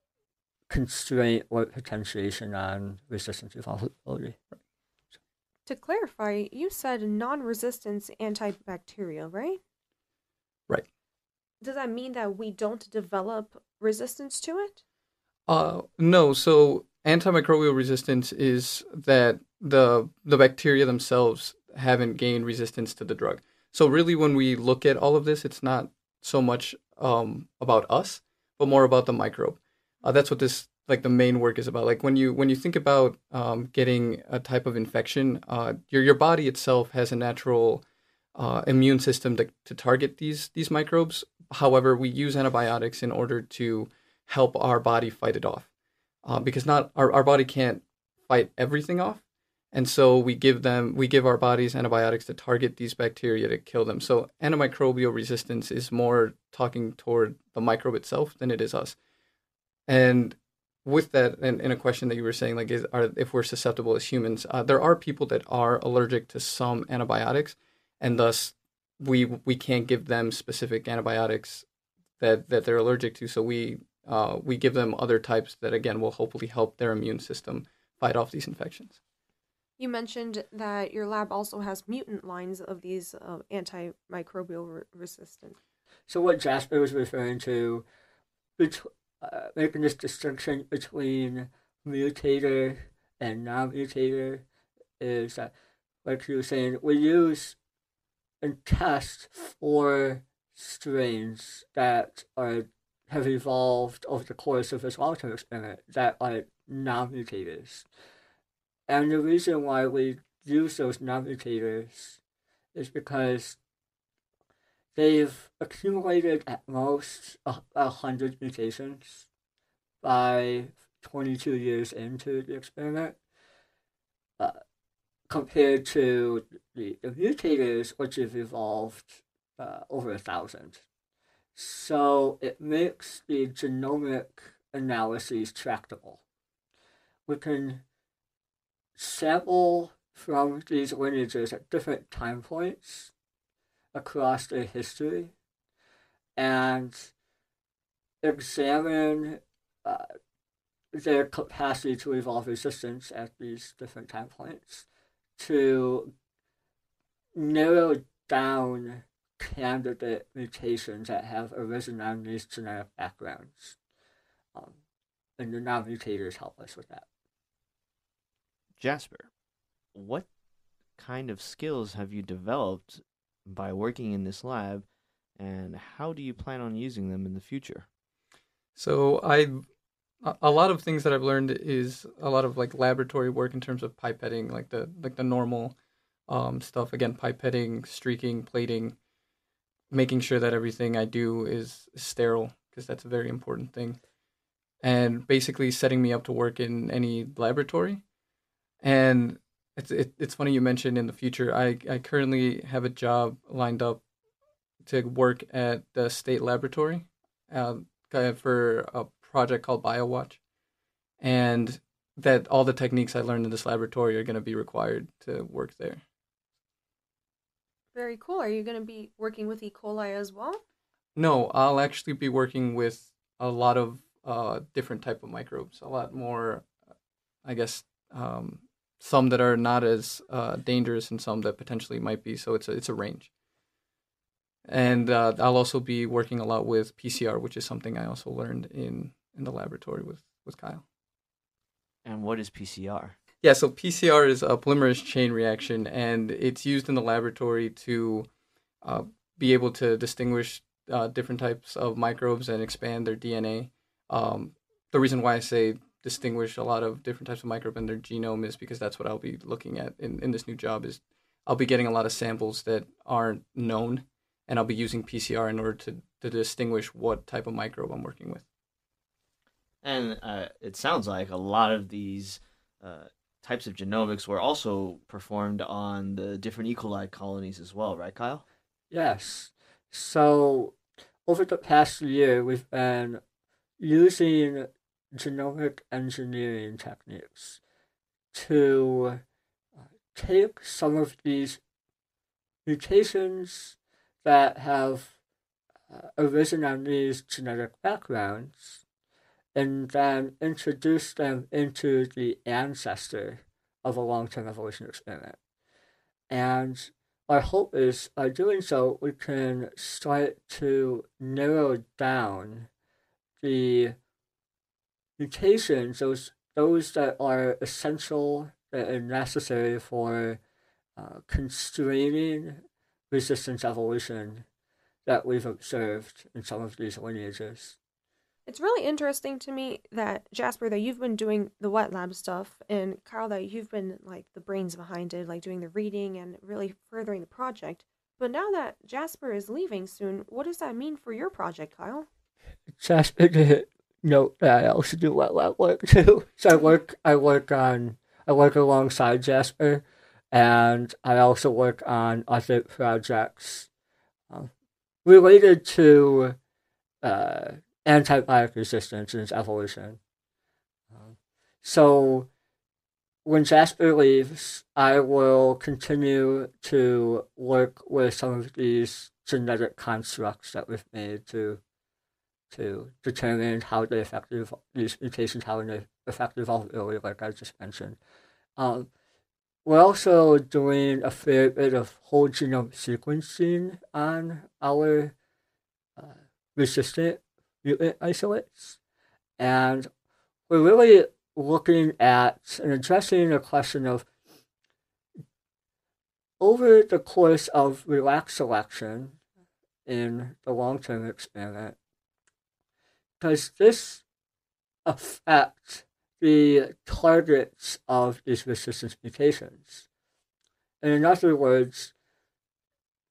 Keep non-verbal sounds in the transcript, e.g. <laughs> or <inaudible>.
constraint or potentiation on resistance to evolvability. To clarify, you said non-resistance antibacterial, right? Right. Does that mean that we don't develop resistance to it? Uh, no. So antimicrobial resistance is that the the bacteria themselves haven't gained resistance to the drug. So really, when we look at all of this, it's not so much um, about us, but more about the microbe. Uh, that's what this like the main work is about. Like when you when you think about um, getting a type of infection, uh, your your body itself has a natural uh, immune system to, to target these these microbes. However, we use antibiotics in order to help our body fight it off, uh, because not our, our body can't fight everything off, and so we give them we give our bodies antibiotics to target these bacteria to kill them. So antimicrobial resistance is more talking toward the microbe itself than it is us, and with that and in a question that you were saying like is are if we're susceptible as humans uh, there are people that are allergic to some antibiotics and thus we we can't give them specific antibiotics that that they're allergic to. So we uh, we give them other types that again will hopefully help their immune system fight off these infections. You mentioned that your lab also has mutant lines of these uh, antimicrobial re- resistant. So what jasper was referring to uh, making this distinction between mutator and non-mutator is that, like you were saying, we use and test for strains that are have evolved over the course of this long-term experiment that are non-mutators. And the reason why we use those non-mutators is because they've accumulated at most a, hundred mutations by 22 years into the experiment compared to the, mutators which have evolved uh, over a thousand. So it makes the genomic analyses tractable. We can sample from these lineages at different time points across their history and examine uh, their capacity to evolve resistance at these different time points to narrow down candidate mutations that have arisen on these genetic backgrounds. Um, and the non mutators help us with that. Jasper, what kind of skills have you developed by working in this lab, and how do you plan on using them in the future? So I, a lot of things that I've learned is a lot of like laboratory work in terms of pipetting, like the like the normal um, stuff. Again, pipetting, streaking, plating, making sure that everything I do is sterile because that's a very important thing. And basically setting me up to work in any laboratory. And it's it, it's funny you mentioned in the future. I I currently have a job lined up to work at the state laboratory uh, for a project called BioWatch, and that all the techniques I learned in this laboratory are going to be required to work there. Very cool. Are you going to be working with E. coli as well? No, I'll actually be working with a lot of uh, different type of microbes. A lot more, I guess, um, some that are not as uh, dangerous and some that potentially might be. So it's a, it's a range. And uh, I'll also be working a lot with PCR, which is something I also learned in in the laboratory with with Kyle. And what is PCR? Yeah, so PCR is a polymerase chain reaction, and it's used in the laboratory to uh, be able to distinguish uh, different types of microbes and expand their DNA. Um, the reason why I say distinguish a lot of different types of microbe and their genome is because that's what I'll be looking at in, in this new job is I'll be getting a lot of samples that aren't known and I'll be using PCR in order to, to distinguish what type of microbe I'm working with. And uh, it sounds like a lot of these uh, types of genomics were also performed on the different E. coli colonies as well, right, Kyle? Yes. So over the past year, we've been using genomic engineering techniques to uh, take some of these mutations that have uh, arisen on these genetic backgrounds and then introduce them into the ancestor of a long term evolution experiment. And our hope is by doing so, we can start to narrow down the mutations, those, those that are essential, are necessary for uh, constraining resistance evolution that we've observed in some of these lineages. It's really interesting to me that Jasper that you've been doing the wet lab stuff and Kyle that you've been like the brains behind it, like doing the reading and really furthering the project. But now that Jasper is leaving soon, what does that mean for your project, Kyle? Jasper did note that I also do wet lab work too. <laughs> So I work I work on I work alongside Jasper and I also work on other projects um, related to uh, antibiotic resistance and its evolution. Um, so when Jasper leaves, I will continue to work with some of these genetic constructs that we've made to to determine how they affect these mutations, how they affect evolvability, like I just mentioned. Um, we're also doing a fair bit of whole genome sequencing on our uh, resistant isolates. And we're really looking at and addressing the question of over the course of relaxed selection in the long term experiment, does this affect the targets of these resistance mutations? And in other words,